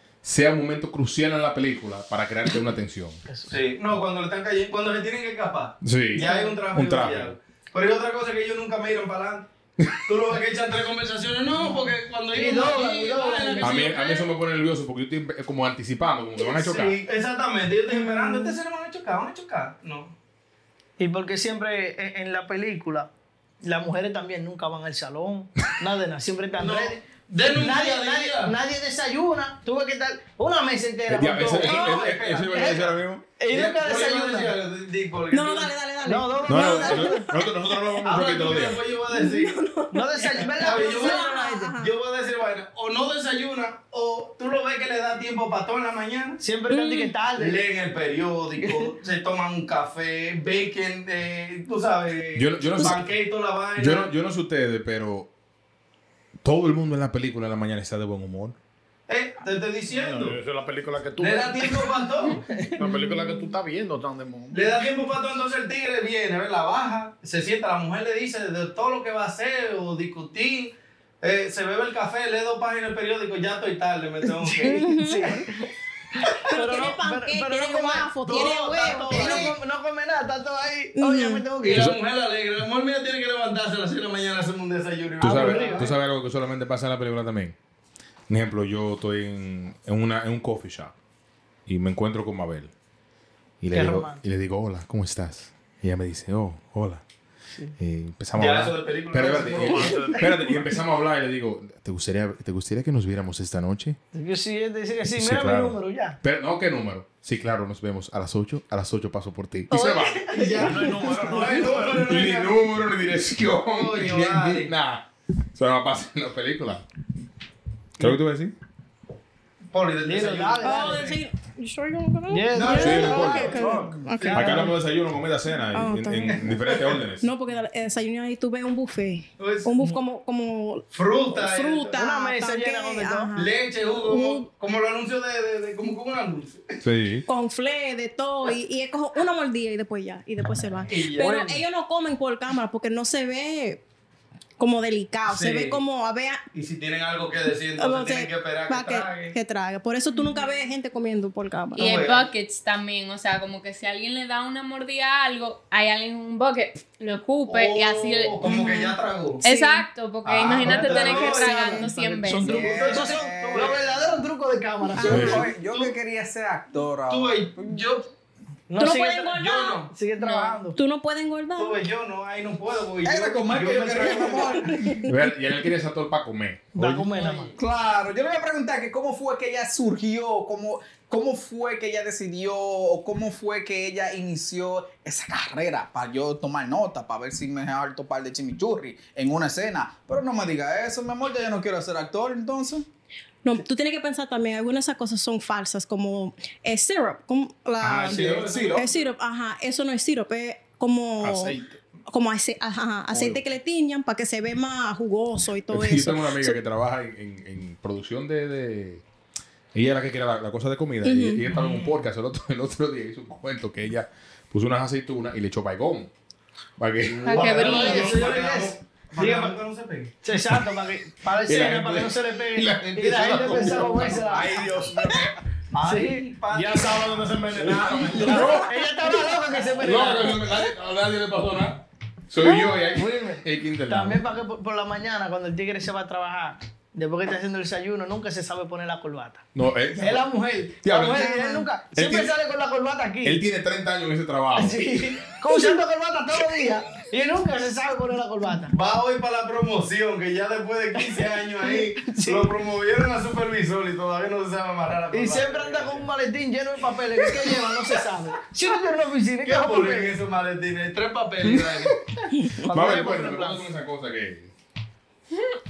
sea un momento crucial en la película para crearte una tensión. Sí. No, cuando le están cayendo, cuando le tienen que escapar. Sí. Ya hay un tráfico. Un tráfico. ya. Pero hay otra cosa que ellos nunca miran para adelante. Tú lo ves que echan tres conversaciones, no, porque cuando Y ellos doblan, y doblan. A mí, a mí eso me pone nervioso porque yo estoy como anticipando, como que van a chocar. Sí, exactamente. Yo estoy esperando, este se lo van a chocar, van a chocar. No. Y porque siempre en, en la película, las mujeres también nunca van al salón, nada de nada, siempre están No. ready. Den un Nadie, día de nadie, día. nadie desayuna, tuve que estar una mesa entera. Ya, con eso, todo. eso- No, eso- espera. eso iba a decir ahora mismo. y nunca Yo le iba a decir desayuna. algo, di- porque- No, no, dale, dale, dale. No, no, No, no, no, no, no, nosotros, nosotros hablamos un Habla poquito tú, los que días. después yo voy a decir. desayuna. A ver, yo voy No, a- no, ajá. Yo voy a decir, vaina, o no desayuna, o tú lo ves que le da tiempo para todo en la mañana. Siempre están de que tarde. Leen el periódico, se toman un café, bacon, eh, tú sabes, Yo no- yo no sé- pancake, toda la vaina. Yo no, yo no sé ustedes, pero todo el mundo en la película en la mañana está de buen humor. Eh, te estoy diciendo. Esa es la película que tú Le da tiempo para todo. La película que tú estás viendo, Town de Moon. Le da tiempo para todo. Entonces el tigre viene, ¿ves? la baja, se sienta, la mujer le dice de todo lo que va a hacer o discutir. eh, se bebe el café, lee dos páginas del periódico, ya estoy tarde, me tengo que ir. Sí. Pero tiene pancake, tiene waffle, tiene no, está todo huevo, tiene- ahí. No come- no come nada, está todo ahí. Oye, me tengo que Y ir. la mujer alegre, la mujer mía tiene que levantarse a las 6 de la mañana, hacerme un desayuno. y ¿Tú me sabes, aburrido. tú sabes algo que solamente pasa en la película también. Un ejemplo, yo estoy en, en una, en un coffee shop y me encuentro con Mabel. Y le, Qué digo, romántico. y le digo, hola, ¿cómo estás? Y ella me dice, oh, hola. Y empezamos Ya, a eso hablar. de película. Pero no es espérate, un y- espérate, y empezamos a hablar y le digo, ¿te gustaría, ¿te gustaría que nos viéramos esta noche? Yo sí, él dice que sí, Sí, mira claro. mi número ya. Pero, no, ¿qué número? Sí, claro, nos vemos a las 8. A las 8 paso por ti. Y se va. No hay número, no hay número. romance. Ni número, ni dirección, Coño, ni- ni- vale. nada. Eso no pasa en la película. ¿Qué es lo que tú vas a decir? Poli, del Dilo, desayuno. dale, Oh, dale. sí. You sure you wanna go? Yes, No, yes. Sí, no Ah, importa. ok, ok. Sí. Acá hablamos de desayuno, comida, cena, Ah, en- está en, bien. en diferentes órdenes. No, porque desayuno ahí tuve un buffet. Pues, Un buffet como, como Fruta. eh, fruta. Una mesa pancake, llena con de todo. ajá. Leche, jugo, como, como los anuncios de, de, de- como, como un anuncio. Sí. con fle de todo y, y cojo una mordida y después ya y después se va Y ya. pero Bueno. ellos no comen por cámara porque no se ve como delicado. Se Sí. ve como, a ver, a- Y si tienen algo que decir, a- entonces o sea, tienen que esperar para que trague. que trague. Por eso tú nunca ves gente comiendo por cámara. Y hay Bueno. buckets también, o sea, como que si alguien le da una mordida a algo, hay alguien en un bucket, lo ocupe Pues, y así... le- Oh, Como que ya tragó. Sí. Exacto, porque Ah, imagínate pero tener que no, tragando sí. 100 Son veces. trucos. Esos son los verdaderos trucos de cámara. Sí. Oye, yo que quería ser actor Tú, ahora. ey, yo. Tú no sigue puedes tra- engordar. Yo no. Sigue trabajando. Tú no puedes engordar. Tú, ey, yo no. Ahí no puedo. porque Era yo- con más yo que yo me quería, trago- mamá. Ver, Y él quería ese actor para comer. Da comer nada más. Claro, yo le voy a preguntar que cómo fue que ella surgió, cómo, cómo fue que ella decidió, o cómo fue que ella inició esa carrera para yo tomar nota, para ver si me harto un par de chimichurri en una escena. Pero no me diga eso, mi amor, ya yo no quiero ser actor, entonces. No, tú tienes que pensar también, algunas de esas cosas son falsas, como el syrup. Como la, Ah, sí, sí. ¿no? el syrup, ajá, eso no es syrup, es como... Aceite. Como ace- ajá, aceite Oil. que le tiñan para que se ve más jugoso y todo Yo eso. tengo una amiga que trabaja en, en- en producción de, de- Ella era la que crea la, la cosa de comida. Ujú. y, ella estaba en un podcast el otro, el otro día hizo un cuento que ella puso unas aceitunas y le echó baigón. Para que... Para que Para brille. que no- para que no- Diga, para que no se pegue. Sí, Exacto, para que para el Y la cine, gente- para que no se le pegue. y Y la la gente gente se la pensaba, come. güey, se la- Ay, Dios mío. Sí, Ya saben dónde se envenenaron. Ella estaba loca que se No, perdiera. no, no, nadie, a nadie le pasó nada. Soy yo y hay, hay que intentarlo. También para que por, por la mañana, cuando el tigre se va a trabajar, después que está haciendo el desayuno, nunca se sabe poner la corbata. No, él, Es la mujer. Diablo, la mujer, él- él nunca. él Siempre tiene- sale con la corbata aquí. él tiene 30 años en ese trabajo. Sí, con usando corbata todos los días. Y él nunca se sabe poner la corbata. Va hoy para la promoción, que ya después de 15 años ahí Sí. lo promovieron a supervisor y todavía no se sabe amarrar la Y corbata. siempre anda con un maletín lleno de papeles. ¿Qué es que lleva? No se sabe. Si uno tiene una oficina, ¿qué ¿Qué va a ponen en poner? esos maletines? Tres papeles. Dani. Va a ver, bueno, me pongo con esa cosa que.